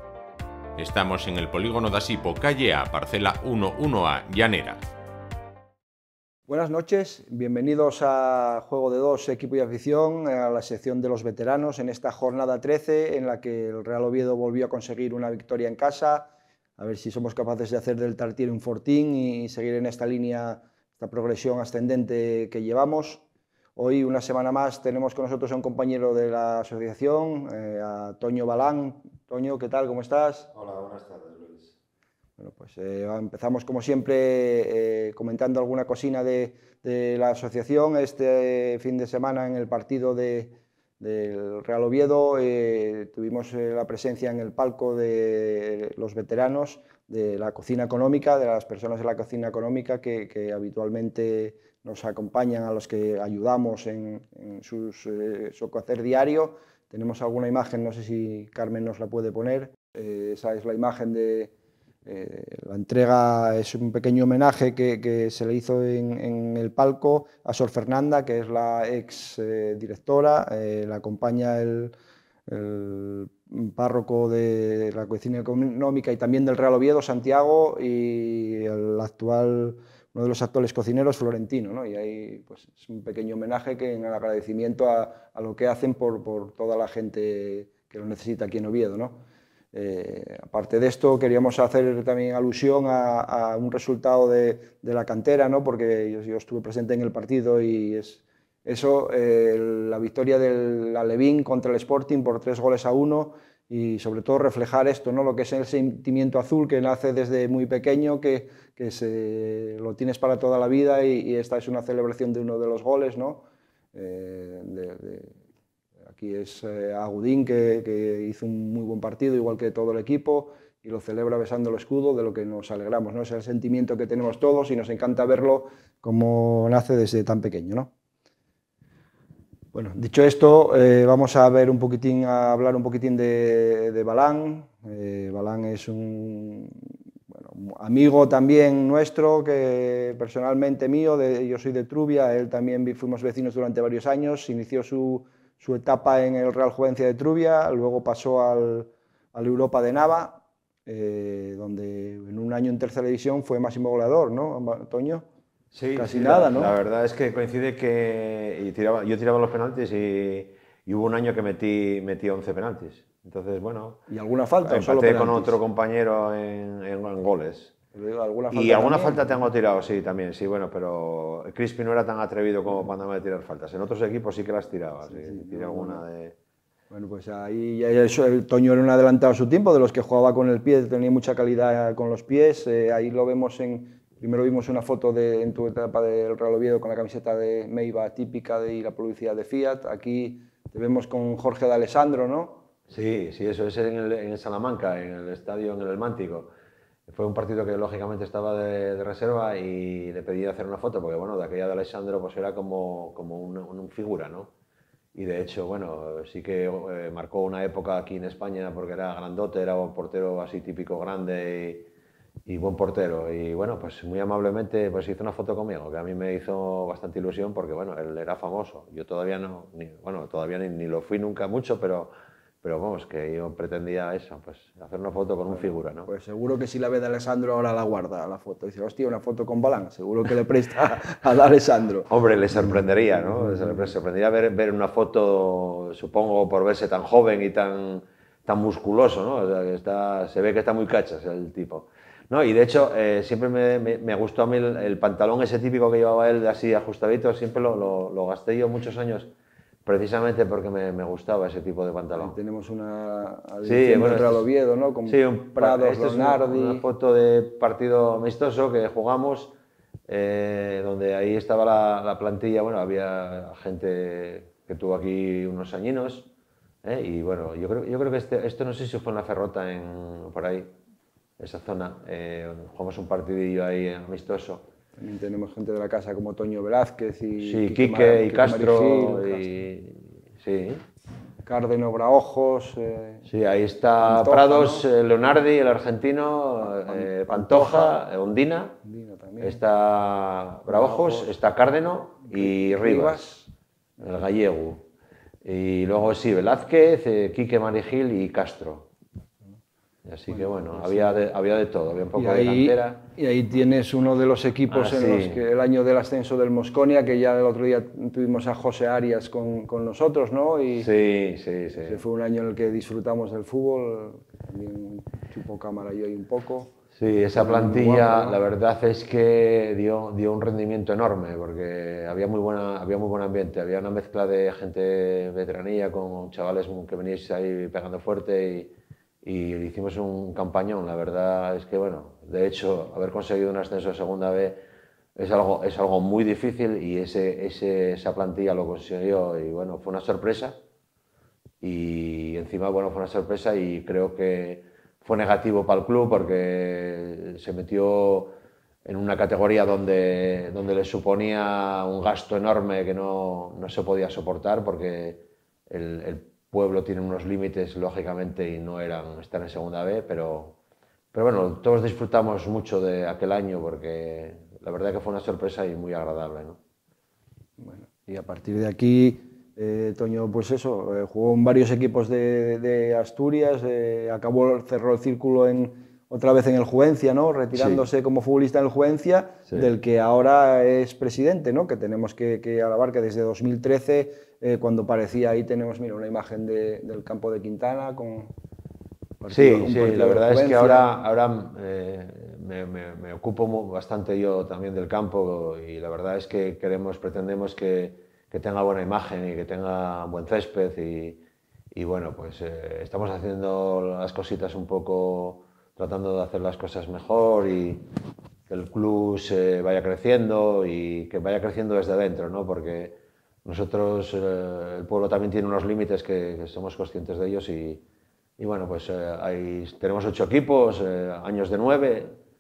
Estamos en el polígono de Asipo, calle A, parcela 11A, Llanera. Buenas noches, bienvenidos a Juego de Dos, Equipo y Afición, a la sección de los veteranos en esta jornada 13 en la que el Real Oviedo volvió a conseguir una victoria en casa a ver si somos capaces de hacer del Tartier un fortín y seguir en esta línea, esta progresión ascendente que llevamos. Hoy, una semana más, tenemos con nosotros a un compañero de la asociación, eh, a Toño Balán. Toño, ¿qué tal? ¿Cómo estás? Hola, buenas tardes, Luis. Bueno, pues eh, empezamos, como siempre, eh, comentando alguna cocina de, de la asociación. Este fin de semana en el partido de, del Real Oviedo. Eh, tuvimos eh, la presencia en el palco de los veteranos de la cocina económica, de las personas de la cocina económica que, habitualmente nos acompañan, a los que ayudamos en, eh, su cocer diario. Tenemos alguna imagen, no sé si Carmen nos la puede poner. esa es la imagen de, eh, la entrega es un pequeño homenaje que, se le hizo en, el palco a Sor Fernanda, que es la ex eh, directora, eh, la acompaña el, párroco de la cocina económica y también del Real Oviedo, Santiago, y el actual, uno de los actuales cocineros, Florentino. Y ahí pues, es un pequeño homenaje que en el agradecimiento a, lo que hacen por, por, toda la gente que lo necesita aquí en Oviedo. ¿no? Eh, aparte de esto, queríamos hacer también alusión a, un resultado de, la cantera, ¿no? porque yo, estuve presente en el partido y es eso, la victoria del Alevín contra el Sporting por tres goles a uno y sobre todo reflejar esto, ¿no? lo que es el sentimiento azul que nace desde muy pequeño, que, que se, lo tienes para toda la vida y, esta es una celebración de uno de los goles. ¿no? Eh, Aquí es eh, Agudín que, hizo un muy buen partido, igual que todo el equipo, y lo celebra besando el escudo, de lo que nos alegramos. ¿no? Es el sentimiento que tenemos todos y nos encanta verlo como nace desde tan pequeño. ¿no? Bueno, dicho esto, eh, vamos a ver un poquitín, a hablar un poquitín de, Balán. Eh, Balán es un amigo también nuestro, que personalmente mío, yo soy de Trubia, él también fuimos vecinos durante varios años, inició su, su etapa en el Real Juvencia de Trubia, luego pasó al, al Europa de Nava, eh, donde en un año en tercera división fue máximo goleador, ¿no, Toño? Sí, casi nada, ¿no? La verdad es que coincide que tiraba, yo tiraba los penaltis y, hubo un año que metí, metí 11 penaltis. Entonces, bueno. ¿Y alguna falta? Empaté con otro compañero en, en goles y alguna falta tengo tirado, sí, también, sí, bueno, pero Crispy no era tan atrevido como cuando me tirar faltas. En otros equipos sí que las tiraba, sí, alguna de... Bueno, pues ahí ya el Toño era un adelantado a su tiempo, de los que jugaba con el pie, tenía mucha calidad con los pies. Eh, ahí lo vemos en. Primero vimos una foto de, en tu etapa del Real Oviedo con la camiseta de Meiva típica de la publicidad de Fiat. Aquí te vemos con Jorge de Alessandro, ¿no? Sí, sí, eso es en, el, en Salamanca, en el estadio, en el Mántico. Fue un partido que lógicamente estaba de, reserva y le pedí hacer una foto porque, bueno, de aquella de Alessandro pues era como, como una, figura, ¿no? Y de hecho, bueno, sí que eh, marcó una época aquí en España porque era grandote, era un portero así típico grande y, buen portero. Y bueno, pues muy amablemente pues hizo una foto conmigo, que a mí me hizo bastante ilusión porque, bueno, él era famoso. Yo todavía no, bueno, todavía ni, ni lo fui nunca mucho, pero pero vamos, que yo pretendía eso, pues hacer una foto con un figura, ¿no? Pues seguro que si la ve de Alessandro ahora la guarda la foto. Dice, hostia, una foto con Balán, seguro que le presta a Alessandro. Hombre, le sorprendería, ¿no? Le sorprendería ver, ver una foto, supongo, por verse tan joven y tan, tan musculoso, ¿no? O sea, que está, se ve que está muy cachas el tipo. No, y de hecho, eh, siempre me, me, gustó a mí el, pantalón ese típico que llevaba él, así ajustadito, siempre lo, lo, lo gasté yo muchos años precisamente porque me, me, gustaba ese tipo de pantalón. tenemos una sí, bueno, Oviedo, ¿no? Con sí, un, Prados, es una, foto de partido amistoso que jugamos, eh, donde ahí estaba la, la, plantilla, bueno, había gente que tuvo aquí unos añinos, ¿eh? y bueno, yo creo, yo creo que este, esto no sé si fue en la Ferrota, en, por ahí, esa zona, eh, jugamos un partidillo ahí amistoso, también tenemos gente de la casa como Toño Velázquez y sí, Quique, y Castro. Y, sí. Cárdeno, Braojos. Eh, sí, ahí está Prados, eh, Leonardi, el argentino, eh, Pantoja, Ondina. Está Braojos, está Cárdeno y Rivas, el gallego. Y luego sí, Velázquez, Quique Marigil y Castro. Así que bueno, había de, había de todo, había un poco y ahí, de cantera. Y ahí tienes uno de los equipos Ah, en sí. los que el año del ascenso del Mosconia, que ya el otro día tuvimos a José Arias con, con nosotros, ¿no? Y Sí, sí, sí. ese fue un año en el que disfrutamos del fútbol, también chupo cámara yo ahí un poco. Sí, esa plantilla, guapo, ¿no? la verdad es que dio, dio un rendimiento enorme porque había muy, buena, había muy buen ambiente, había una mezcla de gente veteranía con chavales que veníais ahí pegando fuerte y, y hicimos un campañón. La verdad es que, bueno, de hecho, haber conseguido un ascenso a segunda B es algo, es algo muy difícil y ese, ese, esa plantilla lo consiguió y, bueno, fue una sorpresa y encima, bueno, fue una sorpresa y creo que fue negativo para el club porque se metió en una categoría donde, donde le suponía un gasto enorme que no, no se podía soportar porque el, el pueblo tiene unos límites, lógicamente, y no eran estar en segunda B, pero, pero bueno, todos disfrutamos mucho de aquel año porque la verdad que fue una sorpresa y muy agradable. ¿no? Bueno, y a partir de aquí, eh, Toño, pues eso, eh, jugó en varios equipos de, de Asturias, eh, acabó, cerró el círculo en, otra vez en el Juvencia, ¿no? Retirándose como futbolista en el Juvencia, Sí. del que ahora es presidente, ¿no? Que tenemos que, que alabar que desde 2013, eh, cuando parecía ahí, tenemos, mira, una imagen de- del campo de Quintana con... Sí, sí, la verdad es que ahora, ahora eh, me, me- me ocupo bastante yo también del campo y la verdad es que queremos, pretendemos que, que tenga buena imagen y que tenga buen césped y, y bueno, pues eh, estamos haciendo las cositas un poco, tratando de hacer las cosas mejor y que el club se vaya creciendo y que vaya creciendo desde dentro, ¿no? Porque nosotros, eh, el pueblo también tiene unos límites que, somos conscientes de ellos y, bueno, pues eh, tenemos ocho equipos, eh, años de nueve,